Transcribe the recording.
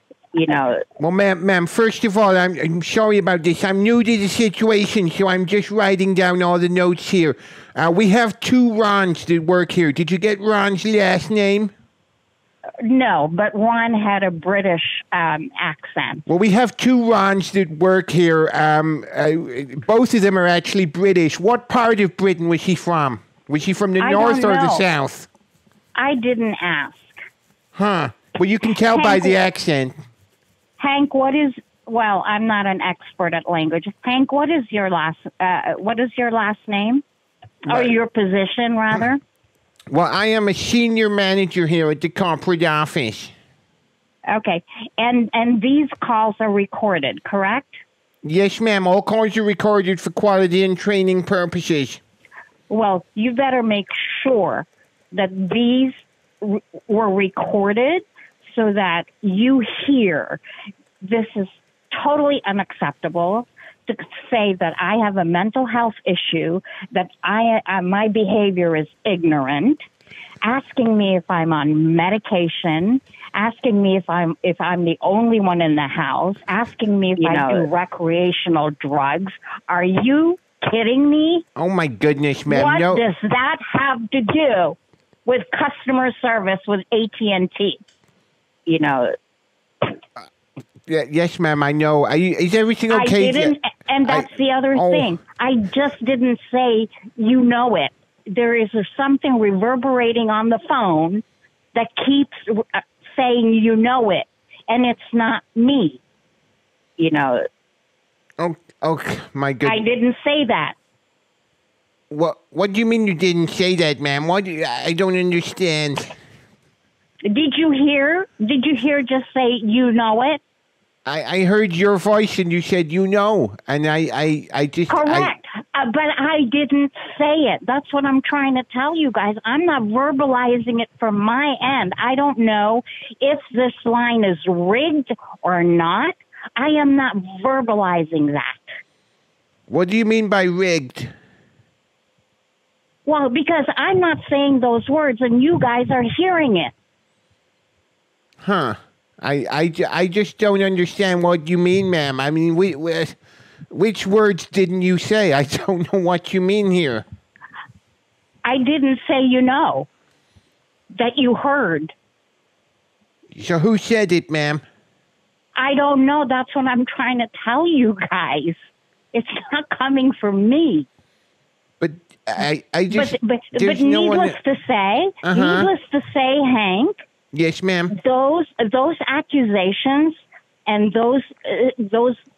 you know, Well, ma'am, ma'am, first of all, I'm, I'm sorry about this. I'm new to the situation, so I'm just writing down all the notes here. Uh, we have two Rons that work here. Did you get Ron's last name? No, but Ron had a British um, accent. Well, we have two Rons that work here. Um, uh, both of them are actually British. What part of Britain was he from? Was he from the I north or the south? I didn't ask. Huh. Well, you can tell by the accent. Hank, what is? Well, I'm not an expert at language. Hank, what is your last? Uh, what is your last name, or Right. your position, rather? Well, I am a senior manager here at the corporate office. Okay, and and these calls are recorded, correct? Yes, ma'am. All calls are recorded for quality and training purposes. Well, you better make sure that these r- were recorded so that you hear this is totally unacceptable to say that I have a mental health issue, that I uh, my behavior is ignorant, asking me if I'm on medication, asking me if I'm if I'm the only one in the house, asking me if You I know- do recreational drugs. Are you kidding me? Oh my goodness, man! What no. does that have to do with customer service with AT&T? you know, Yeah, yes, ma'am. I know. You, is everything okay? I didn't, and I- that's the other oh. thing. I just didn't say you know it. There is something reverberating on the phone that keeps uh, saying you know it, and it's not me. you know, Oh, oh, my good. I didn't say that. What? What do you mean you didn't say that, ma'am? Why do you- I don't understand. Did you hear? Did you hear just say you know it? I, I heard your voice and you said you know, and I I, I just I, Correct. uh, but I didn't say it. That's what I'm trying to tell you guys. I'm not verbalizing it from my end. I don't know if this line is rigged or not. I am not verbalizing that. what do you mean by rigged? Well, because I'm not saying those words and you guys are hearing it. Huh? I, I, I just don't understand what you mean, ma'am. I mean, we, we, which words didn't you say? I don't know what you mean here. I didn't say you know. That you heard. So who said it, ma'am? I don't know. That's what I'm trying to tell you guys. It's not coming from me. But I, I just but but, there's but no needless to say, Uh-huh. needless to say, Hank, Yes, ma'am. those those accusations and those uh, those